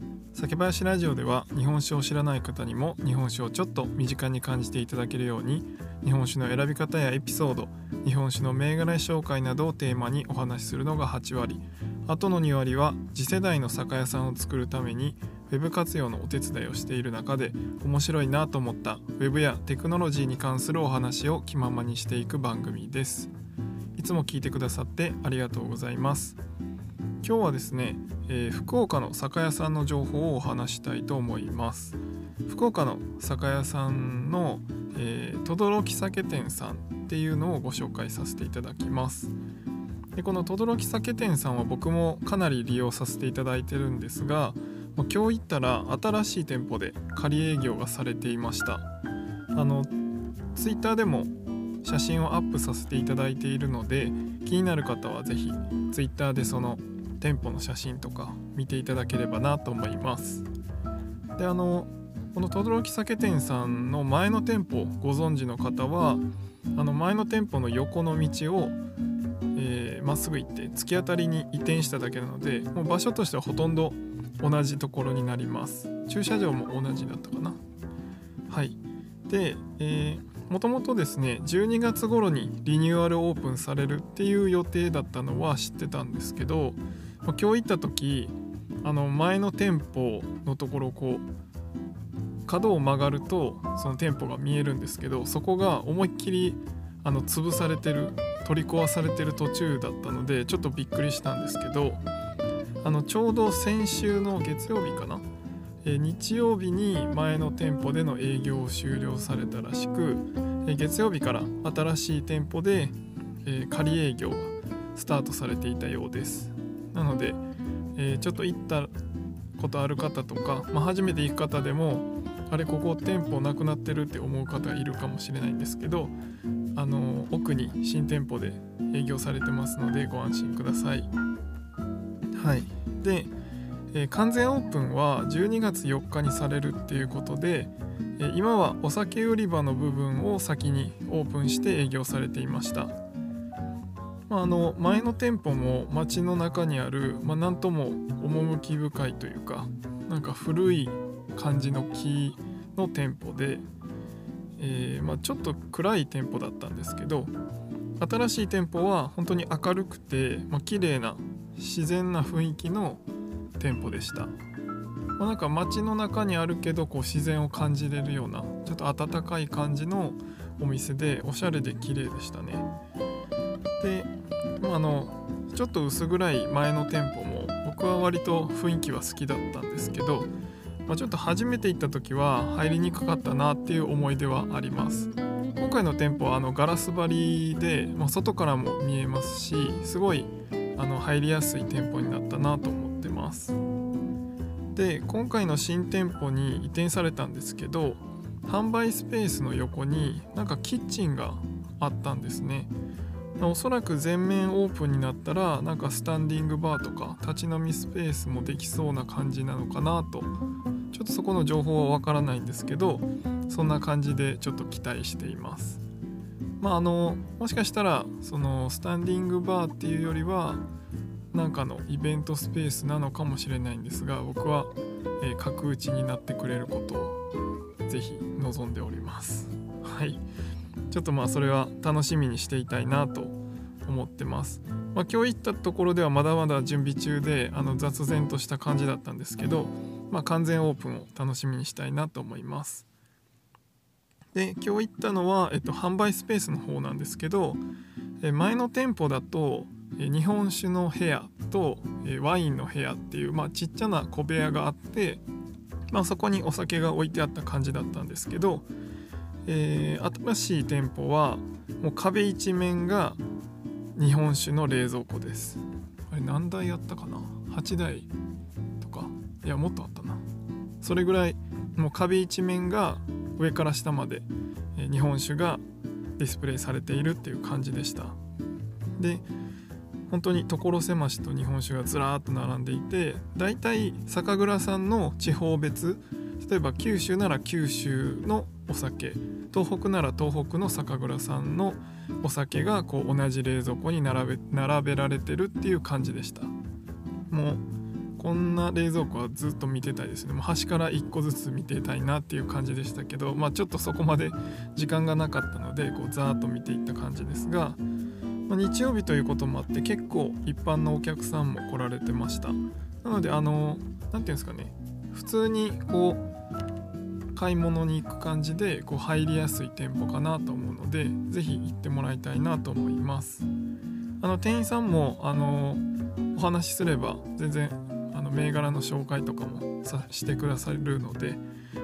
酒林ラジオでは日本酒を知らない方にも日本酒をちょっと身近に感じていただけるように日本酒の選び方やエピソード日本酒の銘柄紹介などをテーマにお話しするのが8割。あとの2割は次世代の酒屋さんを作るために Web 活用のお手伝いをしている中で面白いなと思った Web やテクノロジーに関するお話を気ままにしていく番組です。いつも聞いてくださってありがとうございます。今日はですね、えー、福岡の酒屋さんの情報をお話したいと思います。福岡の酒屋さんの轟、え酒店さんっていうのをご紹介させていただきます。でこの轟酒店さんは僕もかなり利用させていただいてるんですが今日行ったら新しい店舗で仮営業がされていました。あのツイッターでも写真をアップさせていただいているので気になる方は是非ツイッターでその店舗の写真とか見ていただければなと思います。であのこの轟酒店さんの前の店舗ご存知の方はあの前の店舗の横の道をま、っすぐ行って突き当たりに移転しただけなのでもう場所としてはほとんど同じところになります。駐車場も同じだったかな。はい。で、えー、もともとですね12月頃にリニューアルオープンされるっていう予定だったのは知ってたんですけど、今日行った時あの前の店舗のところこう角を曲がるとその店舗が見えるんですけどそこが思いっきりあの潰されてる取り壊されてる途中だったのでちょっとびっくりしたんですけどあのちょうど先週の月曜日かな、え日曜日に前の店舗での営業を終了されたらしく、え月曜日から新しい店舗で、え仮営業がスタートされていたようです。なので、えちょっと行ったことある方とか、まあ、初めて行く方でもあれここ店舗なくなってるって思う方いるかもしれないんですけどあの奥に新店舗で営業されてますのでご安心ください。はいで、えー、完全オープンは12月4日にされるっていうことで、えー、今はお酒売り場の部分を先にオープンして営業されていました。まあ、あの前の店舗も街の中にある、まあ、なんとも趣深いというかなんか古い感じの木の店舗でえー、まあ、ちょっと暗い店舗だったんですけど新しい店舗は本当に明るくて、まあ、綺麗な自然な雰囲気の店舗でした、まあ、なんか街の中にあるけどこう自然を感じれるようなちょっと温かい感じのお店でおしゃれで綺麗でしたね。で、あ、のちょっと薄暗い前の店舗も僕は割と雰囲気は好きだったんですけどまあ、ちょっと初めて行った時は入りにくかったなっていう思い出はあります。今回の店舗はあのガラス張りで、まあ、外からも見えますしすごいあの入りやすい店舗になったなと思ってます。で今回の新店舗に移転されたんですけど販売スペースの横になんかキッチンがあったんですね。おそらく全面オープンになったらなんかスタンディングバーとか立ち飲みスペースもできそうな感じなのかなと。ちょっとそこの情報はわからないんですけどそんな感じでちょっと期待しています。まああのもしかしたらそのスタンディングバーっていうよりはなんかのイベントスペースなのかもしれないんですが僕は、え、角打ちになってくれることをぜひ望んでおります。はい。ちょっとまあそれは楽しみにしていたいなと思ってます、まあ、今日行ったところではまだまだ準備中であの雑然とした感じだったんですけどまあ、完全オープンを楽しみにしたいなと思います。で今日行ったのは、えっと、販売スペースの方なんですけど前の店舗だと日本酒の部屋とワインの部屋っていう、まあ、ちっちゃな小部屋があって、まあ、そこにお酒が置いてあった感じだったんですけど、えー、新しい店舗はもう壁一面が日本酒の冷蔵庫です。あれ何台あったかな ?8 台とか？いやもっとあったなそれぐらいもう壁一面が上から下まで日本酒がディスプレイされているっていう感じでしたで本当に所狭しと日本酒がずらーっと並んでいてだいたい酒蔵さんの地方別例えば九州なら九州のお酒。東北なら東北の酒蔵さんのお酒がこう同じ冷蔵庫に並べ並べられてるっていう感じでした。もうこんな冷蔵庫はずっと見てたいですね。もう端から1個ずつ見てたいなっていう感じでしたけどまあちょっとそこまで時間がなかったのでこうざーっと見ていった感じですが、ま、日曜日ということもあって結構一般のお客さんも来られてました。なのであの何て言うんですかね。普通にこう買い物に行く感じでこう入りやすい店舗かなと思うので是非行ってもらいたいなと思いますあの店員さんもあのお話しすれば全然あの銘柄の紹介とかもさしてくださるので